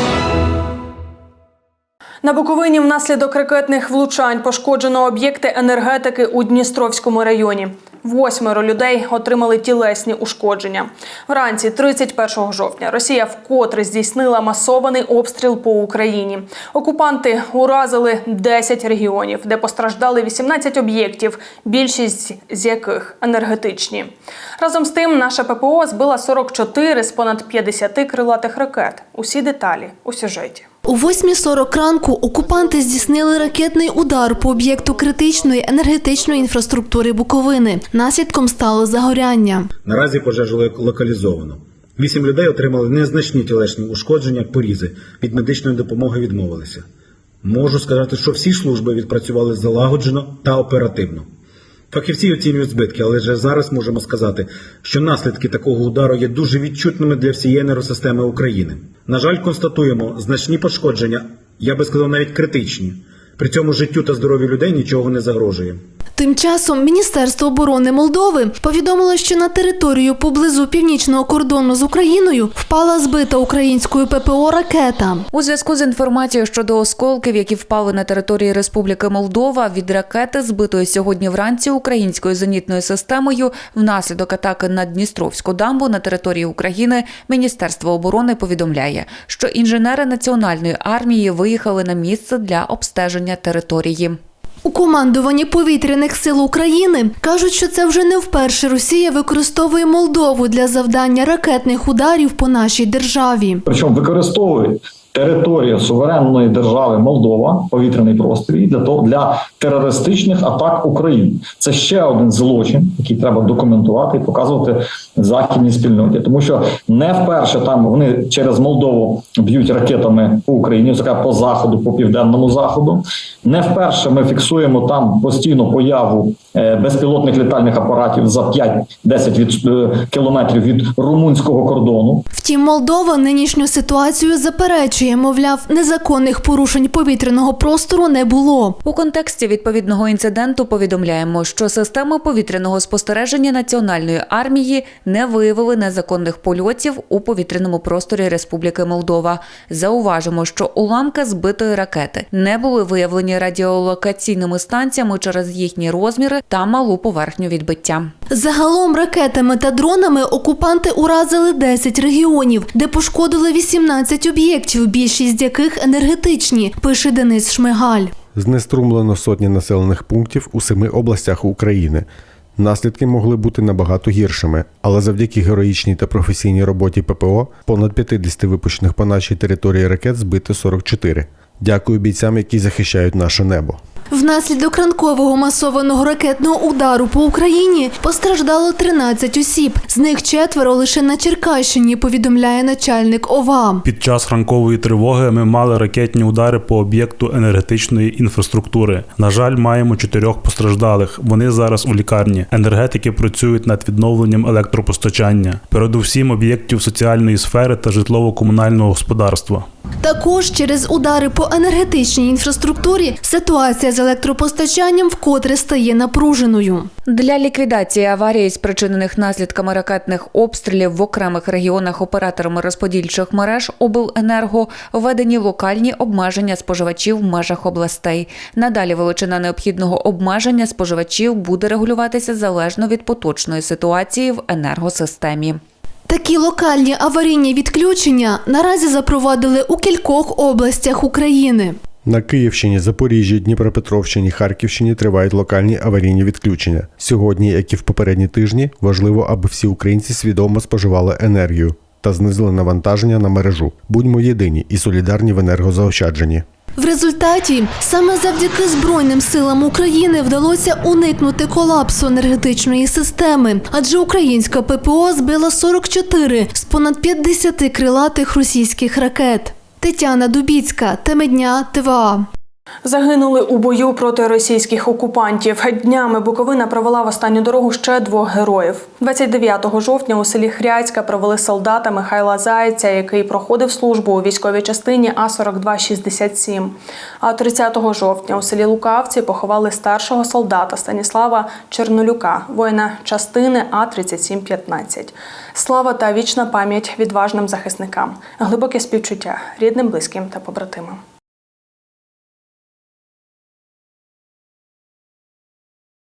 На Буковині внаслідок ракетних влучань пошкоджено об'єкти енергетики у Дністровському районі. Восьмеро людей отримали тілесні ушкодження. Вранці 31 жовтня Росія вкотре здійснила масований обстріл по Україні. Окупанти уразили 10 регіонів, де постраждали 18 об'єктів, більшість з яких енергетичні. Разом з тим, наша ППО збила 44 з понад 50 крилатих ракет. Усі деталі у сюжеті. О 8.40 ранку окупанти здійснили ракетний удар по об'єкту критичної енергетичної інфраструктури Буковини. Наслідком стало загоряння. Наразі пожежу локалізовано. Вісім людей отримали незначні тілесні ушкодження, порізи. Від медичної допомоги відмовилися. Можу сказати, що всі служби відпрацювали залагоджено та оперативно. Фахівці оцінюють збитки, але вже зараз можемо сказати, що наслідки такого удару є дуже відчутними для всієї енергосистеми України. На жаль, констатуємо значні пошкодження, я би сказав, навіть критичні. При цьому життю та здоров'ю людей нічого не загрожує. Тим часом Міністерство оборони Молдови повідомило, що на територію поблизу північного кордону з Україною впала збита українською ППО ракета. У зв'язку з інформацією щодо осколків, які впали на території Республіки Молдова від ракети, збитої сьогодні вранці українською зенітною системою, внаслідок атаки на Дністровську дамбу на території України, Міністерство оборони повідомляє, що інженери національної армії виїхали на місце для обстеження території. У командуванні повітряних сил України кажуть, що це вже не вперше Росія використовує Молдову для завдання ракетних ударів по нашій державі. Причому використовують територію суверенної держави Молдова, повітряний простір і для того для терористичних атак України. Це ще один злочин, який треба документувати і показувати західній спільноті, тому що не вперше там вони через Молдову б'ють ракетами по Україні, зокрема по заходу, по південному заходу. Не вперше ми фіксуємо там постійну появу е, безпілотних літальних апаратів за 5-10 від е, кілометрів від румунського кордону. Втім, Молдова нинішню ситуацію заперечує, мовляв, незаконних порушень повітряного простору не було. У контексті відповідного інциденту повідомляємо, що системи повітряного спостереження національної армії не виявили незаконних польотів у повітряному просторі Республіки Молдова. Зауважимо, що уламки збитої ракети не були виявлені радіолокаційними станціями через їхні розміри та малу поверхню відбиття. Загалом ракетами та дронами окупанти уразили 10 регіонів, де пошкодили 18 об'єктів, більшість яких енергетичні, пише Денис Шмигаль. Знеструмлено сотні населених пунктів у семи областях України. Наслідки могли бути набагато гіршими, але завдяки героїчній та професійній роботі ППО понад 50 випущених по нашій території ракет збито 44. Дякую бійцям, які захищають наше небо. Внаслідок ранкового масованого ракетного удару по Україні постраждало 13 осіб. З них четверо лише на Черкащині, повідомляє начальник ОВА. Під час ранкової тривоги ми мали ракетні удари по об'єкту енергетичної інфраструктури. На жаль, маємо чотирьох постраждалих. Вони зараз у лікарні. Енергетики працюють над відновленням електропостачання, передусім об'єктів соціальної сфери та житлово-комунального господарства. Також через удари по енергетичній інфраструктурі ситуація з електропостачанням вкотре стає напруженою. Для ліквідації аварії, спричинених наслідками ракетних обстрілів в окремих регіонах операторами розподільчих мереж обленерго введені локальні обмеження споживачів в межах областей. Надалі величина необхідного обмеження споживачів буде регулюватися залежно від поточної ситуації в енергосистемі. Такі локальні аварійні відключення наразі запровадили у кількох областях України. На Київщині, Запоріжжі, Дніпропетровщині, Харківщині тривають локальні аварійні відключення. Сьогодні, як і в попередні тижні, важливо, аби всі українці свідомо споживали енергію та знизили навантаження на мережу. Будьмо єдині і солідарні в енергозаощадженні. В результаті саме завдяки Збройним силам України вдалося уникнути колапсу енергетичної системи, адже українська ППО збила 44 з понад 50 крилатих російських ракет. Тетяна Дубіцька, Темедня, ТВА. Загинули у бою проти російських окупантів. Днями Буковина провела в останню дорогу ще двох героїв. 29 жовтня у селі Хряцька провели солдата Михайла Зайця, який проходив службу у військовій частині А 4267 А 30 жовтня у селі Лукавці поховали старшого солдата Станіслава Чернолюка, воїна частини А 3715 Слава та вічна пам'ять відважним захисникам, глибоке співчуття рідним, близьким та побратимам.